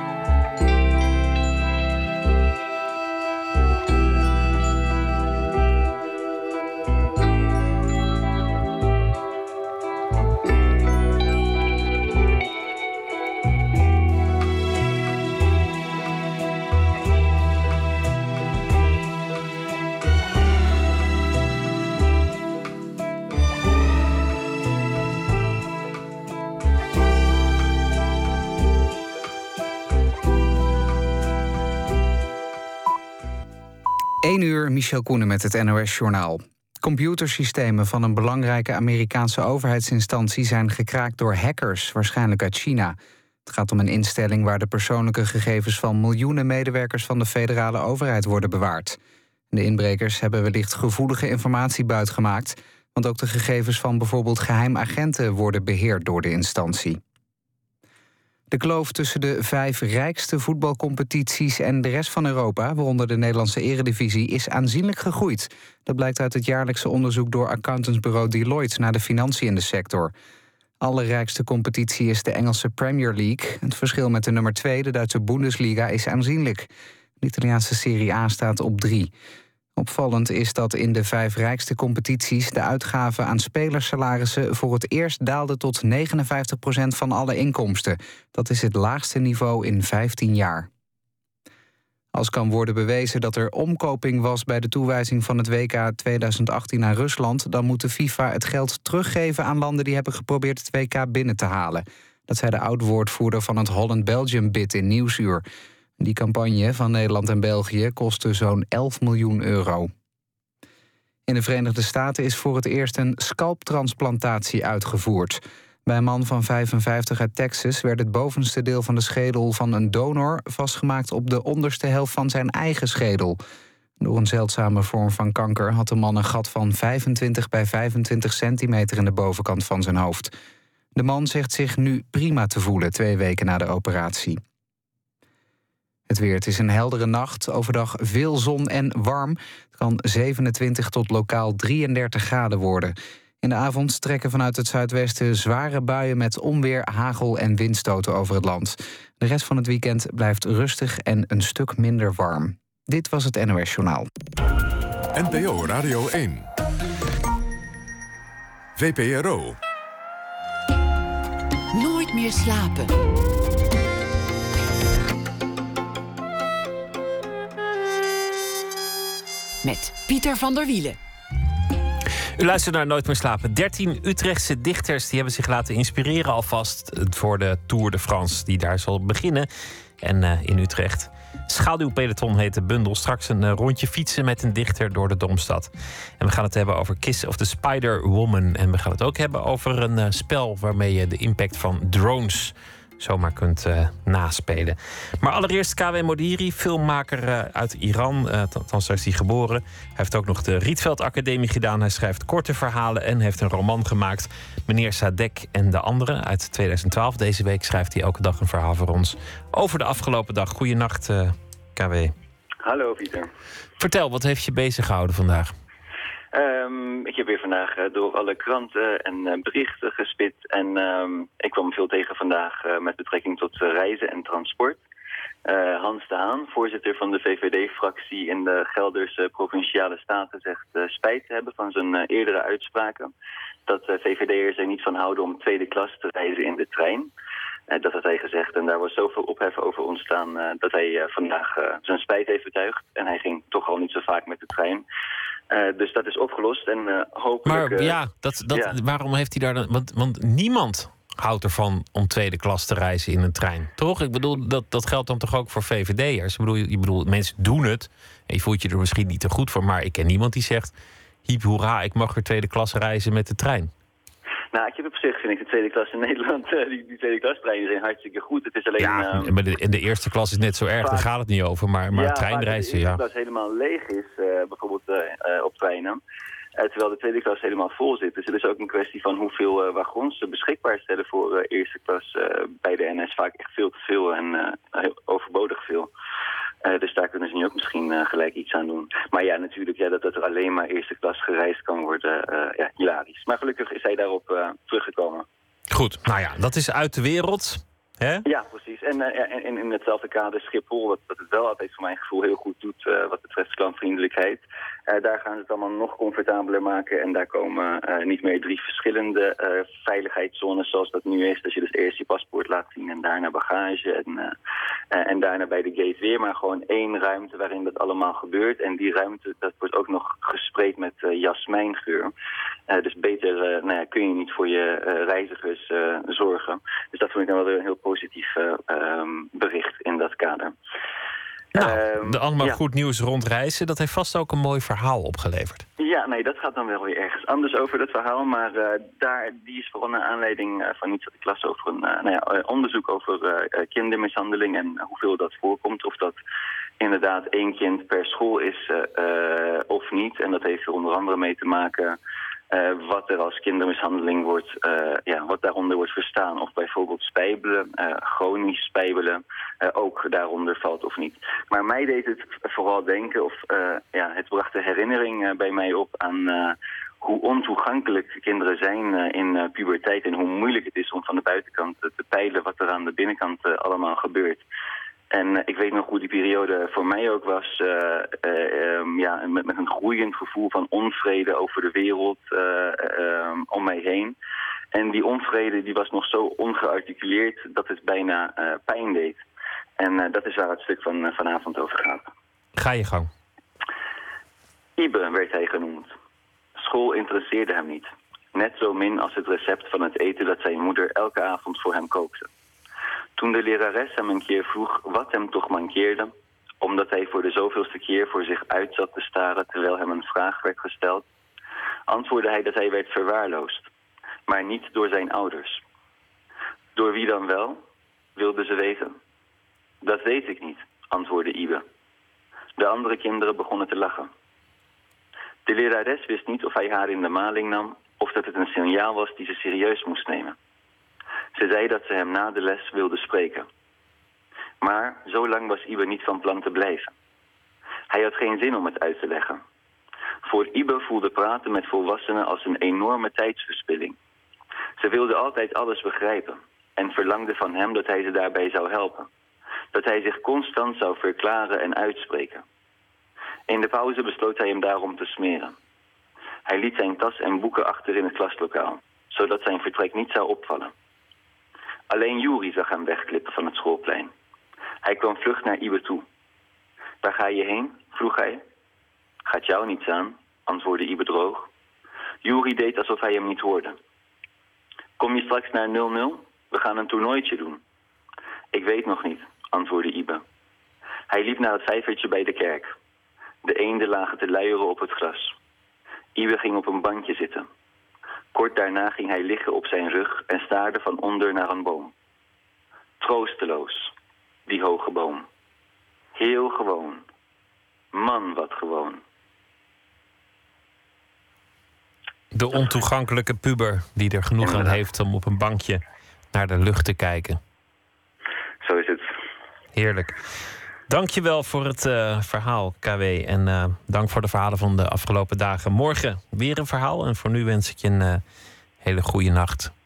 1 uur, Michel Koenen met het NOS-journaal. Computersystemen van een belangrijke Amerikaanse overheidsinstantie zijn gekraakt door hackers, waarschijnlijk uit China. Het gaat om een instelling waar de persoonlijke gegevens van miljoenen medewerkers van de federale overheid worden bewaard. De inbrekers hebben wellicht gevoelige informatie buitgemaakt, want ook de gegevens van bijvoorbeeld geheimagenten worden beheerd door de instantie. De kloof tussen de vijf rijkste voetbalcompetities en de rest van Europa, waaronder de Nederlandse Eredivisie, is aanzienlijk gegroeid. Dat blijkt uit het jaarlijkse onderzoek door accountantsbureau Deloitte naar de financiën in de sector. Allerrijkste competitie is de Engelse Premier League. Het verschil met de nummer 2, de Duitse Bundesliga, is aanzienlijk. De Italiaanse Serie A staat op 3. Opvallend is dat in de vijf rijkste competities de uitgaven aan spelersalarissen voor het eerst daalden tot 59% van alle inkomsten. Dat is het laagste niveau in 15 jaar. Als kan worden bewezen dat er omkoping was bij de toewijzing van het WK 2018 aan Rusland, dan moet de FIFA het geld teruggeven aan landen die hebben geprobeerd het WK binnen te halen. Dat zei de oud-woordvoerder van het Holland-Belgium-bid in Nieuwsuur. Die campagne van Nederland en België kostte zo'n 11 miljoen euro. In de Verenigde Staten is voor het eerst een scalptransplantatie uitgevoerd. Bij een man van 55 uit Texas werd het bovenste deel van de schedel van een donor vastgemaakt op de onderste helft van zijn eigen schedel. Door een zeldzame vorm van kanker had de man een gat van 25 bij 25 centimeter in de bovenkant van zijn hoofd. De man zegt zich nu prima te voelen twee weken na de operatie. Het weer. Het is een heldere nacht. Overdag veel zon en warm. Het kan 27 tot lokaal 33 graden worden. In de avond trekken vanuit het zuidwesten zware buien met onweer, hagel en windstoten over het land. De rest van het weekend blijft rustig en een stuk minder warm. Dit was het NOS Journaal. NPO Radio 1. VPRO. Nooit meer slapen. Met Pieter van der Wielen. U luistert naar Nooit meer slapen. 13 Utrechtse dichters die hebben zich laten inspireren alvast voor de Tour de France die daar zal beginnen. En eh, in Utrecht. Schaduwpeloton heet de bundel. Straks een eh, rondje fietsen met een dichter door de Domstad. En we gaan het hebben over Kiss of the Spider Woman. En we gaan het ook hebben over een eh, spel waarmee je de impact van drones zomaar kunt eh, naspelen. Maar allereerst KW Modiri, filmmaker eh, uit Iran. Uh, althans, daar is hij geboren. Hij heeft ook nog de Rietveld Academie gedaan. Hij schrijft korte verhalen en heeft een roman gemaakt. Meneer Sadek en de anderen uit 2012. Deze week schrijft hij elke dag een verhaal voor ons over de afgelopen dag. Goeienacht, KW. Hallo, Pieter. Vertel, wat heeft je bezig gehouden vandaag? Um, ik heb weer vandaag uh, door alle kranten en uh, berichten gespit. En um, ik kwam veel tegen vandaag uh, met betrekking tot reizen en transport. Hans de Haan, voorzitter van de VVD-fractie in de Gelderse Provinciale Staten, zegt spijt te hebben van zijn eerdere uitspraken. Dat VVD'ers er niet van houden om tweede klas te reizen in de trein. dat had hij gezegd en daar was zoveel ophef over ontstaan dat hij vandaag zijn spijt heeft betuigd. En hij ging toch al niet zo vaak met de trein. Uh, dus dat is opgelost en uh, hopelijk... Maar ja, dat, dat, ja. waarom heeft hij daar dan... Want, want niemand houdt ervan om tweede klas te reizen in een trein. Toch? Ik bedoel, dat, dat geldt dan toch ook voor VVD'ers? Ik bedoel, ik bedoel, mensen doen het. En je voelt je er misschien niet te goed voor. Maar ik ken niemand die zegt... Hiep hoera, ik mag weer tweede klas reizen met de trein. Nou, ik heb op zich vind ik de tweede klas in Nederland, uh, die, die tweede klastreinen zijn hartstikke goed. Het is alleen... Ja, uh, maar de, in de eerste klas is net zo erg, vaak, daar gaat het niet over. Maar, maar ja, treinreizen, ja. de klas helemaal leeg is, uh, bijvoorbeeld op treinen. terwijl de tweede klas helemaal vol zit. Dus het is ook een kwestie van hoeveel wagons ze beschikbaar stellen voor eerste klas bij de NS. Vaak echt veel te veel en overbodig veel. Uh, dus daar kunnen ze nu ook misschien uh, gelijk iets aan doen. Maar ja, natuurlijk ja, dat, dat er alleen maar eerste klas gereisd kan worden, uh, ja, hilarisch. Maar gelukkig is hij daarop teruggekomen. Goed, nou ja, dat is uit de wereld. Hè? Ja, precies. En uh, in, in hetzelfde kader Schiphol, wat, wat het wel altijd voor mijn gevoel heel goed doet wat betreft klantvriendelijkheid. Uh, daar gaan ze het allemaal nog comfortabeler maken en daar komen niet meer drie verschillende veiligheidszones zoals dat nu is. Dat je dus eerst je paspoort laat zien en daarna bagage en, en daarna bij de gate weer. Maar gewoon één ruimte waarin dat allemaal gebeurt. En die ruimte, dat wordt ook nog gespreid met jasmijngeur. dus beter nou ja, kun je niet voor je reizigers zorgen. Dus dat vond ik dan wel een heel positief uh, um, bericht in dat kader. Nou, Ehm, de allemaal ja. goed nieuws rond reizen, dat heeft vast ook een mooi verhaal opgeleverd. Ja, nee, dat gaat dan wel weer ergens anders over dat verhaal. Maar eh, daar, die is vooral naar aanleiding eh, van iets dat ik las over een eh, nou ja, onderzoek over kindermishandeling en hoeveel dat voorkomt. Of dat inderdaad één kind per school is of niet. En dat heeft er onder andere mee te maken eh, wat er als kindermishandeling wordt, eh, ja, wat daaronder wordt verstaan. Of bijvoorbeeld spijbelen, eh, chronisch spijbelen, ook daaronder valt of niet. Maar mij deed het vooral denken, of ja, het bracht de herinnering bij mij op aan hoe ontoegankelijk kinderen zijn in puberteit en hoe moeilijk het is om van de buitenkant te peilen wat er aan de binnenkant allemaal gebeurt. En eh, ik weet nog hoe die periode voor mij ook was. eh, eh, ehm, ja, met, met een groeiend gevoel van onvrede over de wereld eh, ehm, om mij heen. En die onvrede die was nog zo ongearticuleerd dat het bijna pijn deed. En dat is waar het stuk van vanavond over gaat. Ga je gang. Ibe werd hij genoemd. School interesseerde hem niet. Net zo min als het recept van het eten dat zijn moeder elke avond voor hem kookte. Toen de lerares hem een keer vroeg wat hem toch mankeerde, omdat hij voor de zoveelste keer voor zich uit zat te staren terwijl hem een vraag werd gesteld, antwoordde hij dat hij werd verwaarloosd, maar niet door zijn ouders. Door wie dan wel, wilde ze weten. Dat weet ik niet, antwoordde Ibe. De andere kinderen begonnen te lachen. De lerares wist niet of hij haar in de maling nam of dat het een signaal was die ze serieus moest nemen. Ze zei dat ze hem na de les wilde spreken. Maar zo lang was Ibe niet van plan te blijven. Hij had geen zin om het uit te leggen. Voor Ibe voelde praten met volwassenen als een enorme tijdsverspilling. Ze wilde altijd alles begrijpen en verlangde van hem dat hij ze daarbij zou helpen. Dat hij zich constant zou verklaren en uitspreken. In de pauze besloot hij hem daarom te smeren. Hij liet zijn tas en boeken achter in het klaslokaal, zodat zijn vertrek niet zou opvallen. Alleen Juri zag hem wegklippen van het schoolplein. Hij kwam vlug naar Ibe toe. Waar ga je heen? vroeg hij. Gaat jou niets aan, antwoordde Ibe droog. Juri deed alsof hij hem niet hoorde. Kom je straks naar 0-0? We gaan een toernooitje doen. Ik weet nog niet, antwoordde Ibe. Hij liep naar het vijvertje bij de kerk. De eenden lagen te luieren op het gras. Ibe ging op een bankje zitten. Kort daarna ging hij liggen op zijn rug en staarde van onder naar een boom. Troosteloos, die hoge boom. Heel gewoon. Man, wat gewoon. De ontoegankelijke puber die er genoeg aan heeft om op een bankje naar de lucht te kijken. Zo is het. Heerlijk. Dankjewel voor het eh, verhaal, KW. En eh, dank voor de verhalen van de afgelopen dagen. Morgen weer een verhaal. En voor nu wens ik je een eh, hele goede nacht.